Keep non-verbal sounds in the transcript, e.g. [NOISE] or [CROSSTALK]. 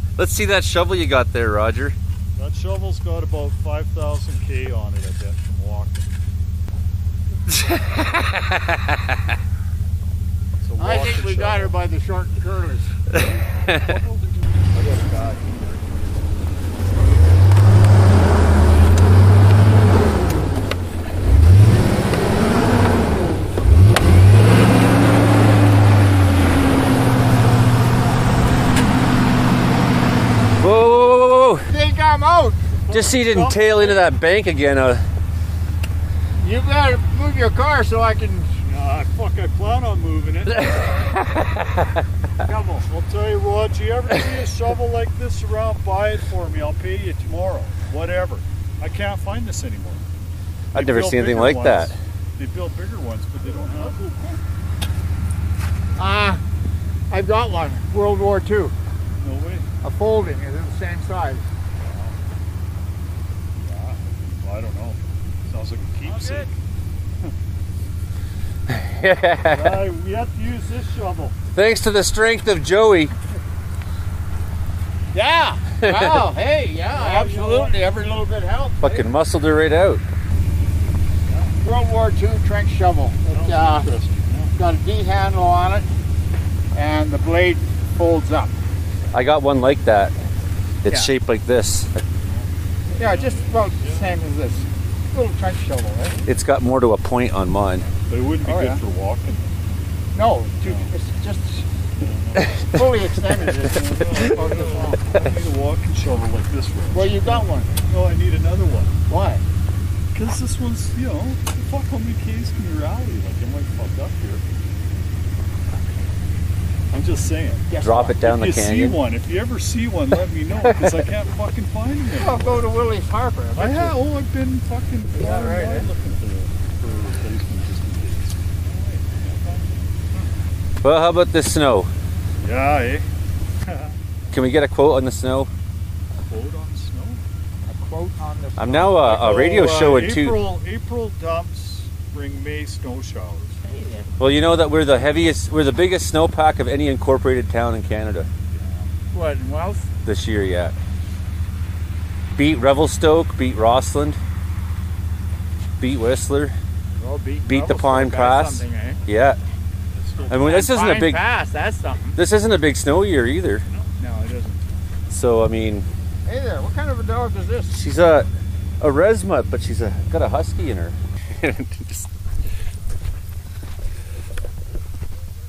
Let's see that shovel you got there, Roger. That shovel's got about 5,000 K on it, I bet, from walking. [LAUGHS] It's a I think walking we got her by the short and curlers. [LAUGHS] Think I'm out. Just so you didn't tail into that bank again. Uh, You better move your car so I can Nah, fuck, I plan on moving it. [LAUGHS] shovel. I'll tell you, Rod, you ever see a shovel like this around, buy it for me. I'll pay you tomorrow. Whatever. I can't find this anymore. I've never build seen anything bigger like that. They build bigger ones, but they don't have. Ah, I've got one. World War II. No way. A folding is in the same size. Yeah. Well, I don't know. Sounds like a keepsake. Uh, we have to use this shovel. Thanks to the strength of Joey. Yeah. Wow. [LAUGHS] hey. Yeah. Absolutely. Every little bit helps. Fucking muscled her right out. eh? World War II trench shovel. It's Sounds uh, interesting. yeah. got a D handle on it, and the blade folds up. I got one like that. It's Yeah. shaped like this. Yeah, just about the same as this. Little trench shovel, right? It's got more to a point on mine. But it wouldn't be Oh, good yeah. for walking. No, too, it's just [LAUGHS] fully extended. It's about this long. I need a walking shovel like this one. Well, you got one. No, I need another one. Why? Because this one's, you know, fuck how many Ks can you rally? Like, I might fuck up here. I'm just saying. Drop it down the if you canyon. see one, if you ever see one, let me know because I can't fucking find them. I'll go to Willie's Harbor. I I bet you. have. Oh, I've been fucking Yeah, far right, wide eh? looking for, for a replacement just in case. Well, how about the snow? Yeah, eh? Can we get a quote on the snow? Quote on snow. A quote on the. I'm now a, a radio So, uh, show in two. April, April dumps bring May snow showers. Well, you know that we're the heaviest, we're the biggest snowpack of any incorporated town in Canada What in Wells? this year yet. Beat Revelstoke, beat Rossland, beat Whistler. Well, beat, Beat the Pine Pass. eh? Yeah, I mean this isn't a big, Pass, that's something. this isn't a big snow year either. No, it isn't. So I mean, Hey there, what kind of a dog is this? she's a a resmut, but she's a got a husky in her. [LAUGHS]